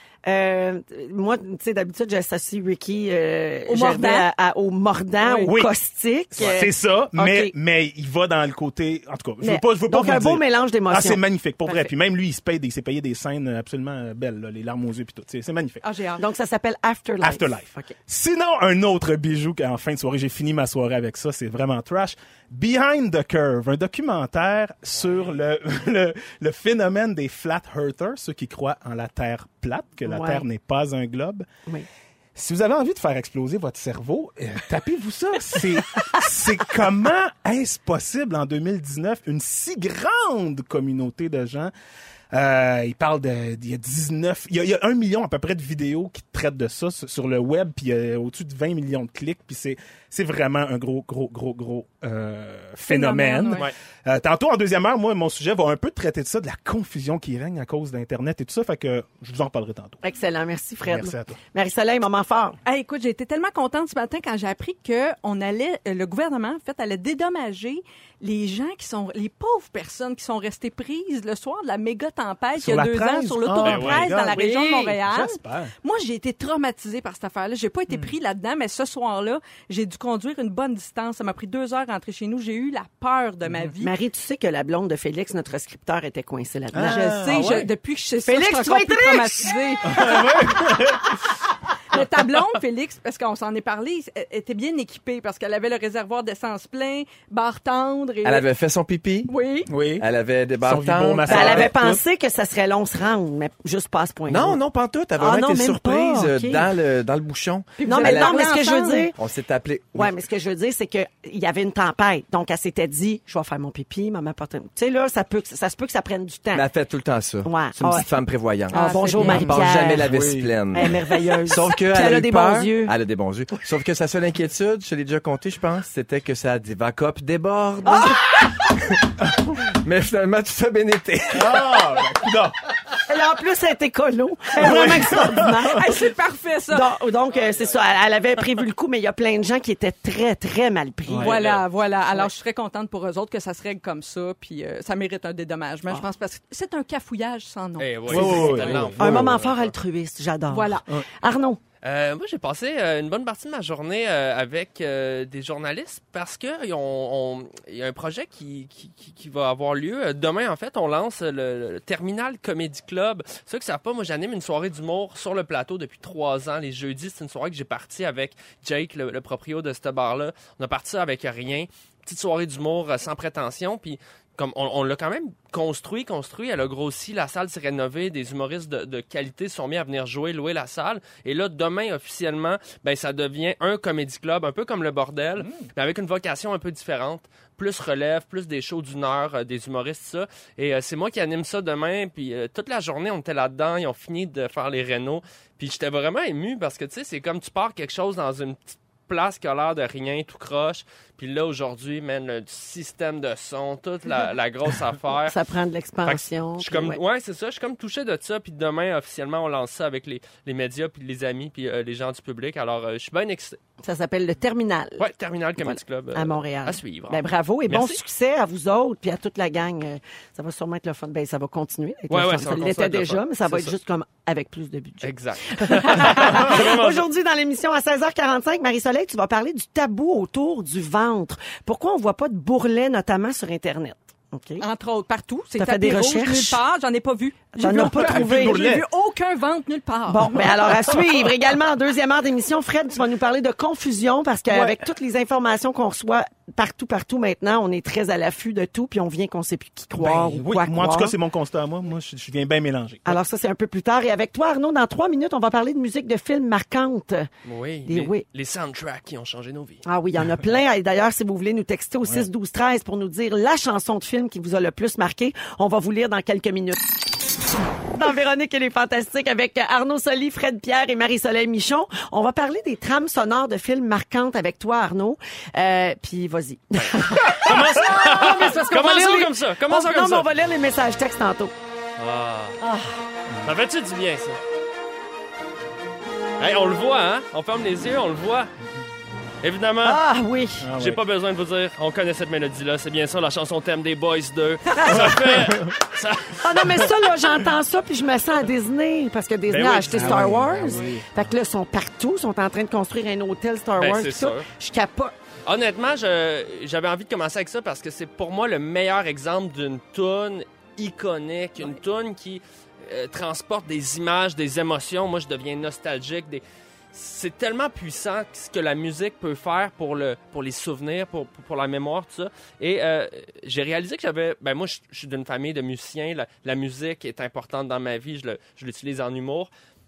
Euh, moi, tu sais, d'habitude, j'associe Ricky euh, Au Gervais mordant. à- à- au mordant, Oui. au Oui. caustique. Euh, C'est ça, mais, OK. mais il va dans le côté. En tout cas, je Mais- veux pas, je veux pas donc, vous un le dire. beau mélange d'émotions. Ah, c'est magnifique, pour vrai. Parfait. Puis même lui, il se paye, des- il s'est payé des scènes absolument euh, belles, là, les larmes aux yeux, puis tout. C'est c'est magnifique. Ah, j'ai hâte. Donc, ça s'appelle Afterlife. Afterlife. OK. Sinon, un autre bijou qu'en fin de soirée, j'ai fini ma soirée avec ça, c'est vraiment trash. Behind the Curve, un documentaire sur le, le, le phénomène des flat earthers, ceux qui croient en la Terre plate, que la Ouais. Terre n'est pas un globe. Oui. Si vous avez envie de faire exploser votre cerveau, euh, tapez-vous ça. C'est, c'est comment est-ce possible en 2019 une si grande communauté de gens? Euh, il parle de, il y a 19, il y a, il y a un million à peu près de vidéos qui traitent de ça sur, sur le web, puis il y a au-dessus de 20 millions de clics, puis c'est, c'est vraiment un gros, gros, gros, gros euh, phénomène. Phénomène, ouais. Euh, tantôt en deuxième heure, moi, mon sujet va un peu traiter de ça, de la confusion qui règne à cause d'Internet et tout ça, fait que je vous en reparlerai tantôt. Excellent. Merci, Fred. Merci à toi. Marie-Soleil, moment fort. Ah, écoute, j'ai été tellement contente ce matin quand j'ai appris que on allait, euh, le gouvernement, en fait, allait dédommager les gens qui sont, les pauvres personnes qui sont restées prises le soir de la méga tempête Sur il y la a deux ans 13? sur Ah, l'autoroute ben 13 oui. dans la Oui, région de Montréal. j'espère. Moi, j'ai été traumatisée par cette affaire-là. J'ai pas été Hmm. pris là-dedans, mais ce soir-là, j'ai dû conduire une bonne distance. Ça m'a pris deux heures à rentrer chez nous. J'ai eu la peur de Hmm. ma vie. Marie, tu sais que la blonde de Félix, notre scripteur, était coincée Ah, là-dedans. Je sais, je- depuis que je sais ça, Ah, Félix, je tu suis vas encore Ah, être plus riche! traumatisée. Mais ta blonde, Félix, parce qu'on s'en est parlé, elle était bien équipée parce qu'elle avait le réservoir d'essence plein, barre tendre. Et... Elle avait fait son pipi. Oui. Oui. Elle avait des barres vibro tendres. massage. Ça Ben, elle va avait être tout. pensé que ça serait long se rendre, mais juste pas à ce point-là. Non, non, pas en tout. Elle avait Ah, vraiment non, été même surprise pas, euh, ok. dans, le, dans le bouchon. Non, Elle mais, a- non, mais ce que je veux ensemble. dire, On s'est appelé. Oui. Ouais, mais ce que je veux dire, c'est que il y avait une tempête. Donc, elle s'était dit, je vais faire mon pipi, maman porte Tu sais, là, ça peut, que- ça se peut que ça prenne du temps. Mais elle fait tout le temps ça. Ouais. C'est une Ah, ouais. petite femme prévoyante. Ah, bonjour, c'est bien. Elle Marie-Pierre. part jamais la vessie Oui. pleine. Elle est merveilleuse. Sauf que Puis elle, elle a eu des peur. bons yeux. Elle a des bons yeux. Sauf que sa seule inquiétude, je l'ai déjà compté, je pense, c'était que sa divacop déborde. Ah! Mais finalement, tout ça bien été. Ah, ben, coudonc. Elle, en plus, elle est écolo. Elle est vraiment extraordinaire. Hey, c'est parfait, ça. Donc, donc, euh, c'est ça. Elle- Elle avait prévu le coup, mais il y a plein de gens qui étaient très, très mal pris. Voilà, voilà. Alors, je serais contente pour eux autres que ça se règle comme ça, puis euh, ça mérite un dédommagement, Ah. je pense, parce que c'est un cafouillage sans nom. Eh oui, Oui, oui, c'est oui, talent. oui. Un moment fort altruiste, j'adore. Voilà. Arnaud, Euh, moi, j'ai passé euh, une bonne partie de ma journée euh, avec euh, des journalistes parce que ils ont- ont- il y a un projet qui, qui, qui- qui va avoir lieu. Euh, Demain, en fait, on lance le, le Terminal Comedy Club. Ceux qui savent pas, moi, j'anime une soirée d'humour sur le plateau depuis trois ans. Les jeudis, c'est une soirée que j'ai partie avec Jake, le, le proprio de ce bar-là. On a parti ça avec rien. Petite soirée d'humour euh, sans prétention. Puis comme on, on l'a quand même construit, construit, elle a grossi, la salle s'est rénovée, des humoristes de, de qualité se sont mis à venir jouer, louer la salle. Et là, demain, officiellement, ben, ça devient un comédie club, un peu comme le bordel, mais avec une vocation un peu différente. Plus relève, plus des shows d'une heure, euh, des humoristes, ça. Et euh, c'est moi qui anime ça demain. Puis euh, toute la journée, on était là-dedans. Ils ont fini de faire les rénaux. Puis j'étais vraiment ému parce que, tu sais, c'est comme tu pars quelque chose dans une petite place qui a l'air de rien, tout croche. Puis là, aujourd'hui, man, le système de son, toute la, la grosse affaire. ça prend de l'expansion. Je suis comme, puis ouais, ouais. c'est ça. Je suis comme touché de ça. Puis demain, officiellement, on lance ça avec les, les médias, puis les amis, puis euh, les gens du public. Alors, euh, je suis bien excité. Ça s'appelle le terminal Ouais, Terminal Comedy Club. euh, à Montréal. À suivre. Ben, bravo et bon Merci. succès à vous autres puis à toute la gang. Euh, Ça va sûrement être le fun. Ben, ça va continuer. d'être Ouais, le ouais, fun. ça ça va continuer l'était d'être le déjà, fun. mais ça va C'est être ça. juste comme avec plus de budget. Exact. Aujourd'hui, dans l'émission à 16h45, Marie-Soleil, tu vas parler du tabou autour du ventre. Pourquoi on voit pas de bourrelet, notamment sur Internet? OK. Entre autres, partout. C'est Ah. T'as fait des tapis rouge recherches? nulle part. J'en ai pas vu. J'ai J'en vu ai aucun- pas trouvé. J'ai vu aucun ventre nulle part. Ah. Bon, mais alors à suivre. Également, en deuxième heure d'émission, Fred, tu vas nous parler de confusion parce qu'avec toutes les informations qu'on reçoit partout, partout maintenant, on est très à l'affût de tout puis on vient qu'on sait plus qui croire Ben, ou oui, quoi Ah. moi, en tout croire. cas, c'est mon constat à moi. Moi, je, je viens bien mélanger. Alors ça, c'est un peu plus tard. Et avec toi, Arnaud, dans trois minutes, on va parler de musique de films marquantes. Oui, Des les, oui. les soundtracks qui ont changé nos vies. Ah oui, il y en a plein. Et d'ailleurs, si vous voulez nous texter au 6 12 13 pour nous dire la chanson de film qui vous a le plus marqué, on va vous lire dans quelques minutes. Dans Véronique et les Fantastiques avec Arnaud Soli, Fred Pierre et Marie-Soleil Michon, on va parler des trames sonores de films marquantes avec toi, Arnaud. Euh, puis vas-y. Commence Ah, mais c'est parce qu'on va Commençons lire les- comme ça, commençons on- comme non, ça. mais on va lire les messages textes tantôt. Ah. Ça fait-tu du bien, ça? Hey, on le voit, hein? On ferme les yeux, on le voit. Évidemment, Ah oui. Ah, j'ai ouais. pas besoin de vous dire, on connaît cette mélodie-là, c'est bien ça, la chanson thème des Boys 2. ça fait... ça- Ah non, mais ça, là, j'entends ça, puis je me sens à Disney, parce que Disney Ben oui. a acheté Ah Star oui, Wars. ben oui. Fait que là, ils sont partout, ils sont en train de construire un hôtel Star Ben, Wars. c'est pis ça. sûr. Je capote. Honnêtement, je- j'avais envie de commencer avec ça parce que c'est pour moi le meilleur exemple d'une toune iconique, une toune qui euh, transporte des images, des émotions. Moi, je deviens nostalgique. Des... C'est tellement puissant ce que la musique peut faire pour, le, pour les souvenirs, pour, pour, pour la mémoire, tout ça. Et euh, j'ai réalisé que j'avais... Ben moi, je, je suis d'une famille de musiciens. La, la musique est importante dans ma vie. Je le- je l'utilise en humour.